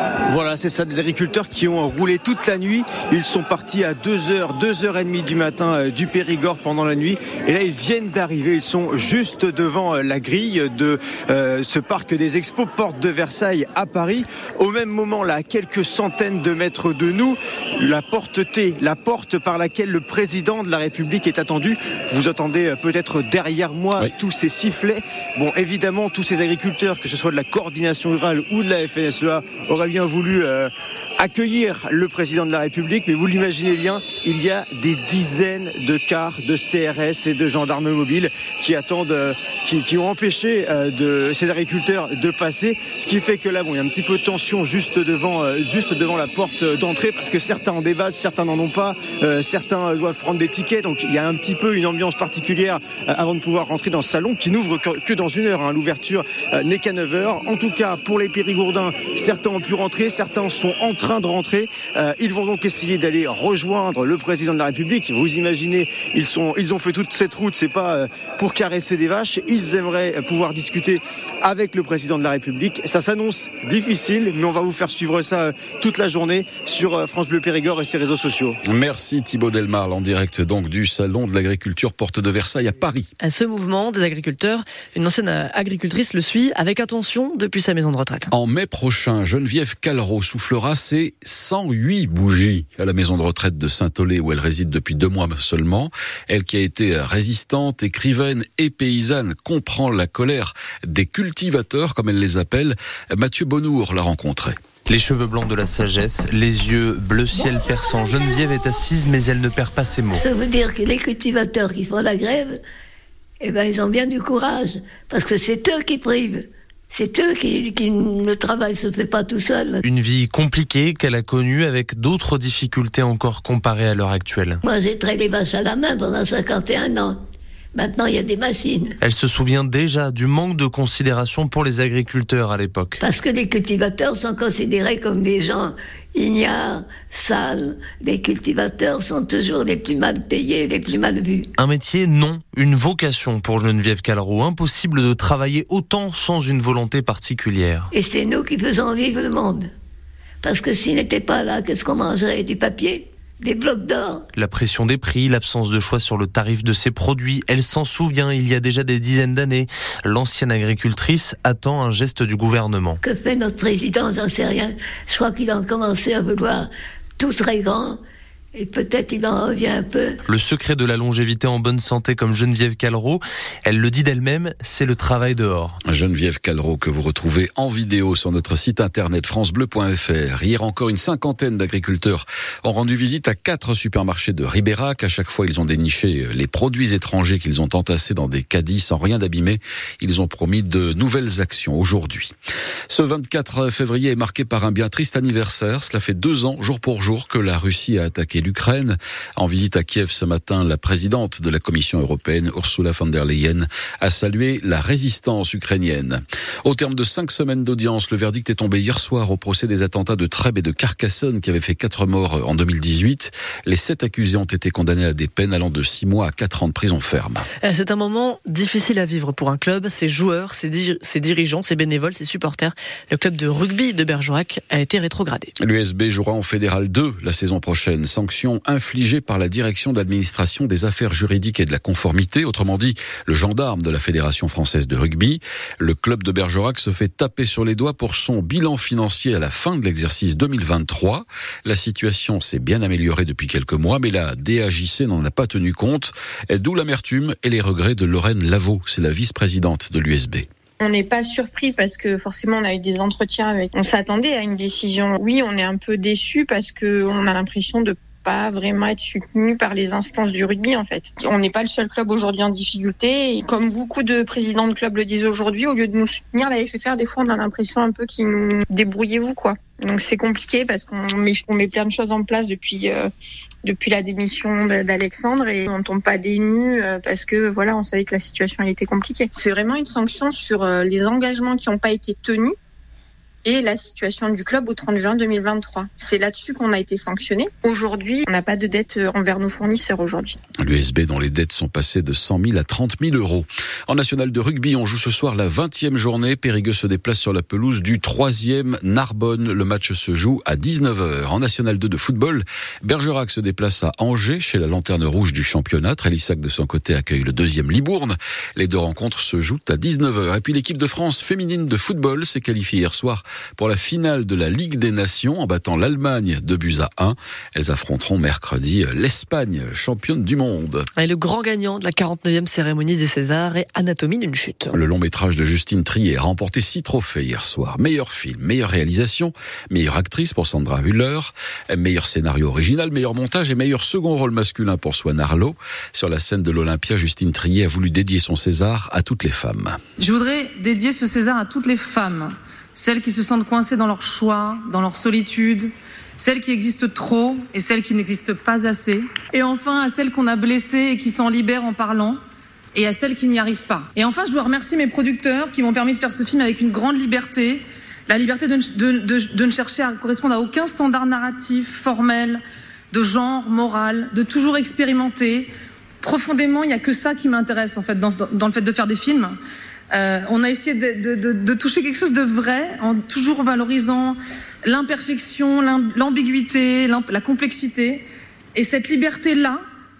Voilà, c'est ça, des agriculteurs qui ont roulé toute la nuit. Ils sont partis à 2h, 2h30 du matin euh, du Périgord pendant la nuit. Et là, ils viennent d'arriver. Ils sont juste devant euh, la grille de euh, ce parc des expos, porte de Versailles à Paris. Au même moment, là, à quelques centaines de mètres de nous, la porte T, la porte par laquelle le président de la République est attendu. Vous entendez peut-être derrière moi Oui. tous ces sifflets. Bon, évidemment, tous ces agriculteurs, que ce soit de la coordination rurale ou de la FNSEA, auraient bien voulu euh, accueillir le président de la République, mais vous l'imaginez bien, il y a des dizaines de cars de CRS et de gendarmes mobiles qui attendent, euh, qui, qui ont empêché euh, de, ces agriculteurs de passer, ce qui fait que là, bon, il y a un petit peu de tension juste devant, euh, juste devant la porte d'entrée, parce que certains en débattent, certains n'en ont pas, certains doivent prendre des tickets, donc il y a un petit peu une ambiance particulière avant de pouvoir rentrer dans ce salon qui n'ouvre que, dans une heure. hein. L'ouverture n'est qu'à 9 heures. En tout cas, pour les Périgourdins, certains ont pu rentrer, certains sont en train de rentrer. Euh, ils vont donc essayer d'aller rejoindre le président de la République. Vous imaginez, ils sont, ils ont fait toute cette route, c'est pas euh, pour caresser des vaches. Ils aimeraient euh, pouvoir discuter avec le président de la République. Ça s'annonce difficile, mais on va vous faire suivre ça euh, toute la journée sur euh, France Bleu Périgord et ses réseaux sociaux. Merci Thibaut Delmarle en direct donc du Salon de l'Agriculture Porte de Versailles à Paris. À ce mouvement des agriculteurs, une ancienne agricultrice le suit avec attention depuis sa maison de retraite. En mai prochain, Geneviève Calreau soufflera ses 108 bougies à la maison de retraite de Saint-Olé où elle réside depuis deux mois seulement. Elle qui a été résistante, écrivaine et paysanne comprend la colère des cultivateurs comme elle les appelle. Mathieu Bonnour l'a rencontré. Les cheveux blancs de la sagesse, les yeux bleu ciel perçant. Geneviève est assise, mais elle ne perd pas ses mots. Je veux dire que les cultivateurs qui font la grève, eh ben, ils ont bien du courage, parce que c'est eux qui privent. C'est eux qui, qui le travail se fait pas tout seul. Une vie compliquée qu'elle a connue avec d'autres difficultés encore comparées à l'heure actuelle. Moi, j'ai traité les vaches à la main pendant 51 ans. Maintenant, il y a des machines. Elle se souvient déjà du manque de considération pour les agriculteurs à l'époque. Parce que les cultivateurs sont considérés comme des gens ignares, sales. Les cultivateurs sont toujours les plus mal payés, les plus mal vus. Un métier, non. Une vocation pour Geneviève Calreau. Impossible de travailler autant sans une volonté particulière. Et c'est nous qui faisons vivre le monde. Parce que s'ils n'étaient pas là, qu'est-ce qu'on mangerait? Du papier? Des blocs d'or La pression des prix, l'absence de choix sur le tarif de ses produits, elle s'en souvient il y a déjà des dizaines d'années. L'ancienne agricultrice attend un geste du gouvernement. Que fait notre président? J'en sais rien. Je crois qu'il a commencé à vouloir tout très grand. Et peut-être il en revient un peu. Le secret de la longévité en bonne santé comme Geneviève Calreau, elle le dit d'elle-même, c'est le travail dehors. Geneviève Calreau que vous retrouvez en vidéo sur notre site internet francebleu.fr. Hier encore une cinquantaine d'agriculteurs ont rendu visite à quatre supermarchés de Ribérac. À chaque fois, ils ont déniché les produits étrangers qu'ils ont entassés dans des caddies sans rien d'abîmer. Ils ont promis de nouvelles actions aujourd'hui. Ce 24 février est marqué par un bien triste anniversaire. Cela fait deux ans, jour pour jour, que la Russie a attaqué l'Ukraine. En visite à Kiev ce matin, la présidente de la Commission européenne, Ursula von der Leyen, a salué la résistance ukrainienne. Au terme de cinq semaines d'audience, le verdict est tombé hier soir au procès des attentats de Trèbes et de Carcassonne qui avaient fait quatre morts en 2018. Les sept accusés ont été condamnés à des peines allant de six mois à quatre ans de prison ferme. Euh, C'est un moment difficile à vivre pour un club, ses joueurs, ses, dir- ses dirigeants, ses bénévoles, ses supporters. Le club de rugby de Bergerac a été rétrogradé. L'USB jouera en Fédéral 2 la saison prochaine. Sanction sanction infligée par la direction de l'administration des affaires juridiques et de la conformité, autrement dit le gendarme de la Fédération française de rugby. Le club de Bergerac se fait taper sur les doigts pour son bilan financier à la fin de l'exercice 2023. La situation s'est bien améliorée depuis quelques mois, mais la DAJC n'en a pas tenu compte, d'où l'amertume et les regrets de Lorraine Lavaux, c'est la vice-présidente de l'USB. On n'est pas surpris parce que forcément on a eu des entretiens avec. On s'attendait à une décision. Oui, on est un peu déçu parce que on a l'impression de pas vraiment être soutenu par les instances du rugby en fait. On n'est pas le seul club aujourd'hui en difficulté et comme beaucoup de présidents de clubs le disent aujourd'hui, au lieu de nous soutenir, la FFR des fois on a l'impression un peu qu'ils nous débrouillez-vous quoi. Donc c'est compliqué parce qu'on met, on met plein de choses en place depuis euh, depuis la démission d'Alexandre et on tombe pas dénu euh, parce que voilà on savait que la situation elle était compliquée. C'est vraiment une sanction sur euh, les engagements qui n'ont pas été tenus et la situation du club au 30 juin 2023. C'est là-dessus qu'on a été sanctionné. Aujourd'hui, on n'a pas de dette euh, envers nos fournisseurs aujourd'hui. L'USB dont les dettes sont passées de 100 000 à 30 000 euros. En national de rugby, on joue ce soir la 20e journée. Périgueux se déplace sur la pelouse du 3e Narbonne. Le match se joue à 19h. En national 2 de football, Bergerac se déplace à Angers chez la lanterne rouge du championnat. Trélissac de son côté accueille le deuxième Libourne. Les deux rencontres se jouent à 19h. Et puis l'équipe de France féminine de football s'est qualifiée hier soir pour la finale de la Ligue des Nations en battant l'Allemagne de buts à 1. Elles affronteront mercredi l'Espagne, championne du monde. Et le grand gagnant de la 49e cérémonie des Césars est Anatomie d'une chute. Le long métrage de Justine Trier a remporté six trophées hier soir. Meilleur film, meilleure réalisation, meilleure actrice pour Sandra Hüller, meilleur scénario original, meilleur montage et meilleur second rôle masculin pour Swan Arlo. Sur la scène de l'Olympia, Justine Trier a voulu dédier son César à toutes les femmes. Je voudrais dédier ce César à toutes les femmes celles qui se sentent coincées dans leur choix, dans leur solitude, celles qui existent trop et celles qui n'existent pas assez, et enfin à celles qu'on a blessées et qui s'en libèrent en parlant, et à celles qui n'y arrivent pas. Et enfin, je dois remercier mes producteurs qui m'ont permis de faire ce film avec une grande liberté, la liberté de, ne chercher à correspondre à aucun standard narratif, formel, de genre, moral, de toujours expérimenter. Profondément, il n'y a que ça qui m'intéresse en fait dans le fait de faire des films. Euh, on a essayé de, de, de, toucher quelque chose de vrai en toujours valorisant l'imperfection, l'ambiguïté, la complexité. Et cette liberté-là